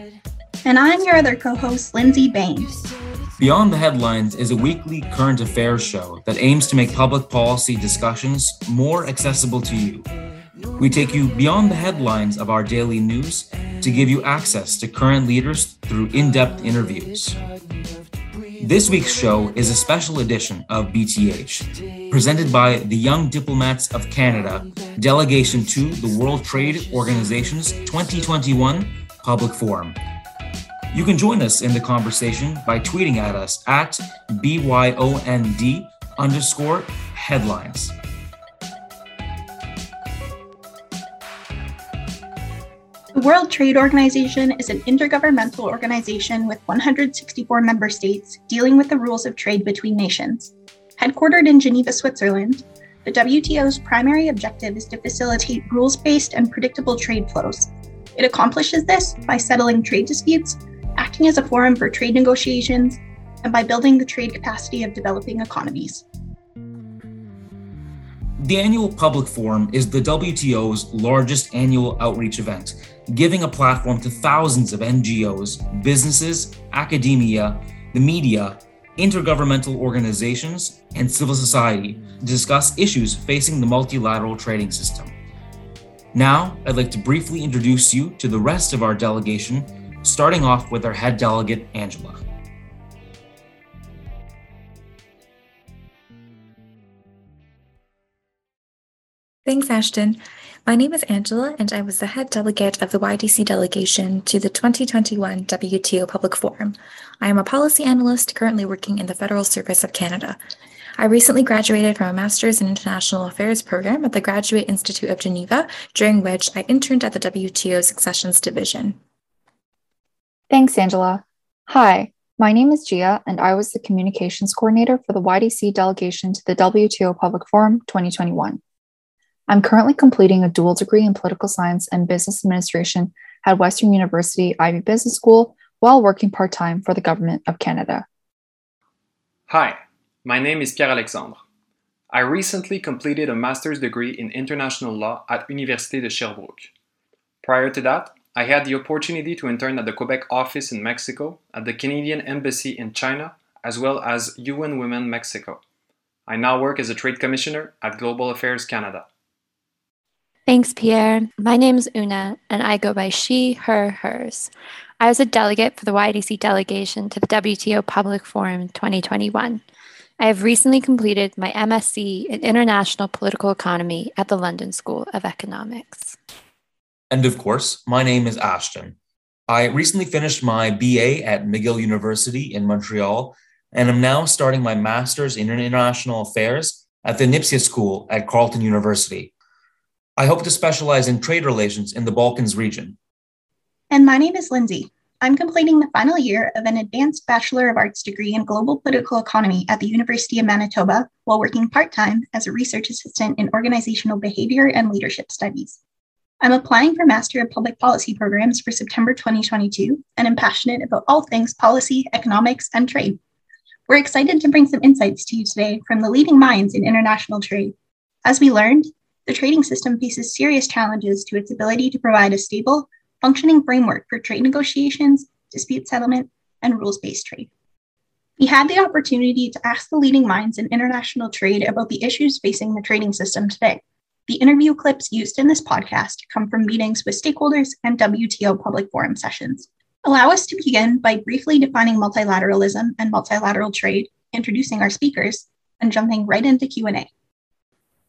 And I'm your other co host, Lindsay Bain. Beyond the Headlines is a weekly current affairs show that aims to make public policy discussions more accessible to you. We take you beyond the headlines of our daily news to give you access to current leaders through in depth interviews. This week's show is a special edition of BTH, presented by the Young Diplomats of Canada, delegation to the World Trade Organization's 2021 Public Forum. You can join us in the conversation by tweeting at us at BYOND underscore headlines. The World Trade Organization is an intergovernmental organization with 164 member states dealing with the rules of trade between nations. Headquartered in Geneva, Switzerland, the WTO's primary objective is to facilitate rules based and predictable trade flows. It accomplishes this by settling trade disputes, acting as a forum for trade negotiations, and by building the trade capacity of developing economies. The annual public forum is the WTO's largest annual outreach event giving a platform to thousands of NGOs, businesses, academia, the media, intergovernmental organizations, and civil society to discuss issues facing the multilateral trading system. Now, I'd like to briefly introduce you to the rest of our delegation, starting off with our head delegate, Angela. Thanks, Ashton. My name is Angela, and I was the head delegate of the YDC delegation to the 2021 WTO Public Forum. I am a policy analyst currently working in the Federal Service of Canada. I recently graduated from a Master's in International Affairs program at the Graduate Institute of Geneva, during which I interned at the WTO Accessions Division. Thanks, Angela. Hi, my name is Gia, and I was the communications coordinator for the YDC delegation to the WTO Public Forum 2021. I'm currently completing a dual degree in political science and business administration at Western University Ivey Business School while working part time for the Government of Canada. Hi, my name is Pierre Alexandre. I recently completed a master's degree in international law at Université de Sherbrooke. Prior to that, I had the opportunity to intern at the Quebec office in Mexico, at the Canadian Embassy in China, as well as UN Women Mexico. I now work as a trade commissioner at Global Affairs Canada. Thanks, Pierre. My name is Una, and I go by she, her, hers. I was a delegate for the YDC delegation to the WTO Public Forum 2021. I have recently completed my MSc in International Political Economy at the London School of Economics. And of course, my name is Ashton. I recently finished my BA at McGill University in Montreal, and I'm now starting my master's in international affairs at the NPSIA School at Carleton University. I hope to specialize in trade relations in the Balkans region. And my name is Lindsay. I'm completing the final year of an advanced Bachelor of Arts degree in Global Political Economy at the University of Manitoba while working part time as a research assistant in organizational behavior and leadership studies. I'm applying for Master of Public Policy programs for September 2022 and am passionate about all things policy, economics, and trade. We're excited to bring some insights to you today from the leading minds in international trade. As we learned, the trading system faces serious challenges to its ability to provide a stable, functioning framework for trade negotiations, dispute settlement, and rules based trade. We had the opportunity to ask the leading minds in international trade about the issues facing the trading system today. The interview clips used in this podcast come from meetings with stakeholders and WTO public forum sessions. Allow us to begin by briefly defining multilateralism and multilateral trade, introducing our speakers, and jumping right into Q&A.